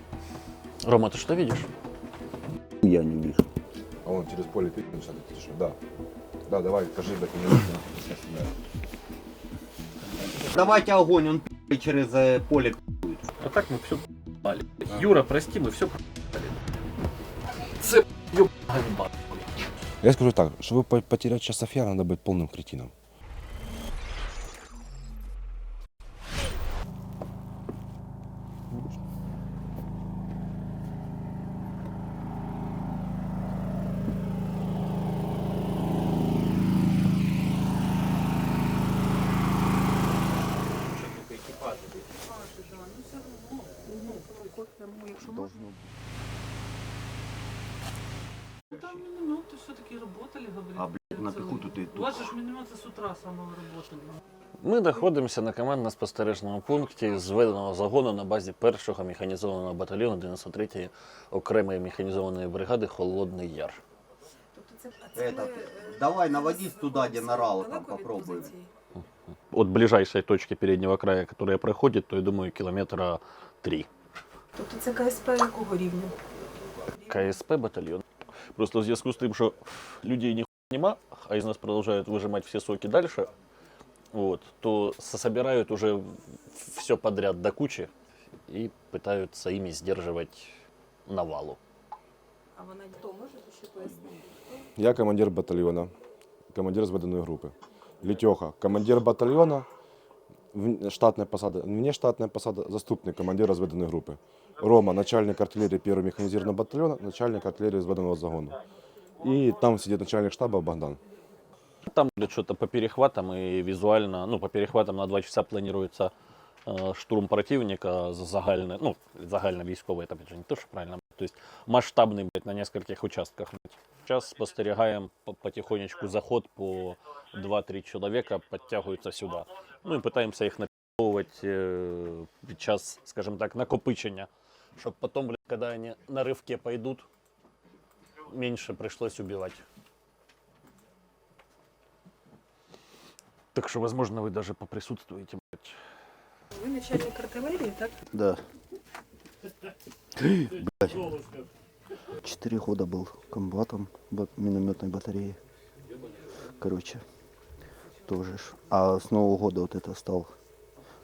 Рома, ты что видишь? Я не вижу. А он через поле что ты что? Да. Да, давай, кажи, блядь, мне нужно. Давайте огонь, он пи***й через э, поле. А так мы все пали. Юра, прости, мы все пали. Це ёб ганьба. Я скажу так, чтобы по- потерять сейчас София, надо быть полным кретином. должно быть. Там ну, минометы все-таки работали, говорит. А, блядь, на пехоту ты тут. У вас же минометы с утра самого работали. Ми знаходимося на командно-спостережному пункті зведеного загону на базі першого механізованого батальйону 93-ї окремої механізованої бригади Холодний Яр. Этот, е, давай наводись туди, где нарало, там попробуем. От ближайшої точки переднего края, которая проходит, то я думаю, кілометра три. Тобто це КСП якого рівня? КСП батальйон. Просто в зв'язку з тим, що людей ніхуя нема, а із нас продовжують вижимати всі соки далі, вот, то собирають уже все подряд до кучі і пытаются ими сдерживать навалу. А вона хто може ще пояснити? Я командир батальйона, командир зведеної групи. Літьоха, командир батальйона. штатная посада, внештатная посада, заступник командира зведеної групи. Рома, начальник артилерії 1-го батальйону, начальник артилерії зведеного загону. І там сидить начальник штабу Богдан. Там что-то по перехватам і візуально ну, по перехватам на 2 часа планируется э, штурм противника загально, ну, загально військовий, это же не то, что правильно, то есть масштабный, блядь, на нескольких участках. Зараз спостерігаємо потихонечку заход по 2-3 чоловіка подтягиваются сюди. Ну і пытаемся їх напіковувати під э, час, скажімо так, накопичення, щоб потом, блядь, коли вони на ривки пойдуть, менше прийшлось убивати. Так что, возможно, вы даже поприсутствуете. Вы начальник артиллерии, так? Да. Четыре года был комбатом минометной батареи. Короче тоже. А с Нового года вот это стал